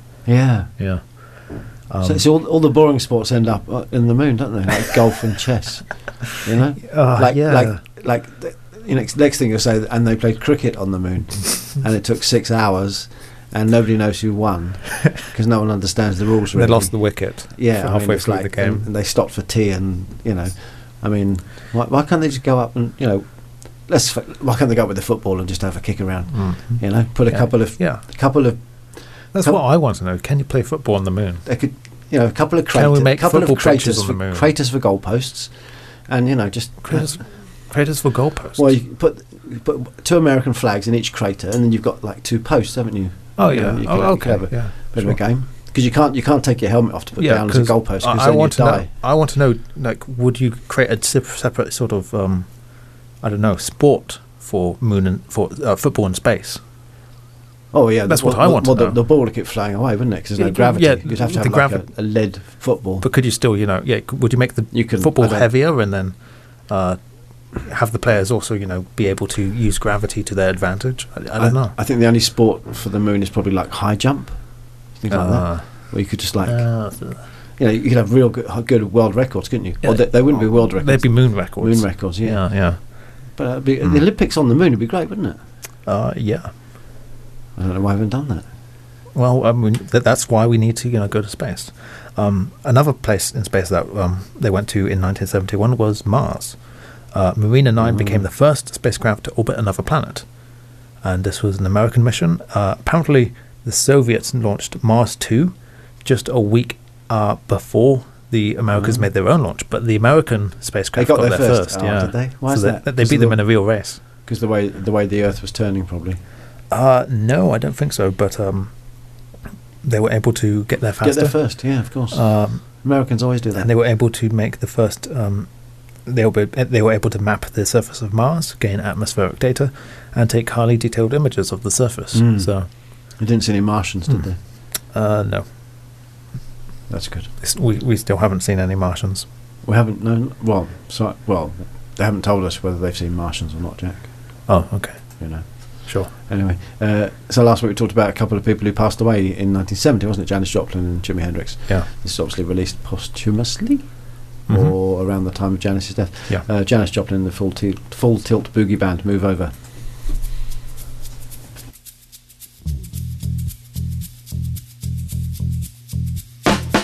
Yeah. Yeah. Um, so, so all, all the boring sports end up uh, in the moon, don't they? Like golf and chess. You know? Uh, like, yeah. like, like, th- you know, next thing you'll say, and they played cricket on the moon, and it took six hours, and nobody knows who won because no one understands the rules. they Really. lost the wicket. yeah, I mean, halfway it's through like- um, the game. And, and they stopped for tea, and you know, I mean, why, why can't they just go up and you know, let's f- why can't they go up with the football and just have a kick around? Mhm. You know, put a Yeah. couple of Yeah, couple of that's Come- what I want to know. Can you play football on the moon? they could, you know, a couple of Can craters, we make couple of football pitches craters on the for, moon? craters for goalposts, and you know, just uh, Craters, craters for goalposts. well, you put you put two American flags in each crater, and then you've got like two posts, haven't you? oh you know, yeah. you oh could- you could okay. have a Yeah. Bit sure. of a game because you can't you can't take your helmet off to put down as a 'cause goalpost because I, I then you want to die. know. I want to know. Like, would you create a sep- separate sort of, um, I don't know, sport for moon and for uh, football in space? Oh yeah, That's the, what well, I want to Well, the, know. the ball would keep flying away, wouldn't it? Because there's Yeah, no you- gravity. yeah, You'd have to the have like a, gravi- a lead football. But could you still, you know, yeah? c- Would you make the You couldn't, football I don't- heavier and then uh, have the players also, you know, be able to use gravity to their advantage. I, I don't know. I think the only sport for the moon is probably like high jump, things like that, Uh, where you could just like uh, you know you could have real good, good world records, couldn't you? Or Yeah. they, they wouldn't be world they'd records. be moon records. moon records, yeah. Yeah, yeah. But that'd be, Mm. the Olympics on the moon would be great, wouldn't it? Uh, yeah. I don't know why I haven't done that. Well, I mean, th- that's why we need to, you know, go to space. Um, another place in space that um, they went to in 1971 was Mars. Uh, Marina 9 Mm. became the first spacecraft to orbit another planet. And this was an American mission. Uh, apparently, the Soviets launched Mars 2 just a week uh, before the Americans made their own launch. But the American Mm. spacecraft got got, there there first. Oh, yeah. did they? Why So is they- that? They, Because beat of them the- in a real race. Because the way the way the Earth was turning, probably Uh, no, I don't think so. But um, they were able to get there faster. get there first. Yeah, of course. Um, Americans always do that. and they were able to make the first. Um, they were they were able to map the surface of Mars, gain atmospheric data, and take highly detailed images of the surface. Mm. So, I didn't see any Martians, Hmm. did they? uh, no, That's good. It's- we we still haven't seen any Martians. We haven't known. Well, so well, they haven't told us whether they've seen Martians or not, Jack. Oh, okay, You know. sure. Anyway, uh, so last week we talked about a couple of people who passed away in 1970, wasn't it? Janis Joplin and Jimi Hendrix. Yeah. This is obviously released posthumously, Mhm. or around the time of Janis's death. Yeah. Uh, Janis Joplin, the full, tilt full tilt boogie band, move over.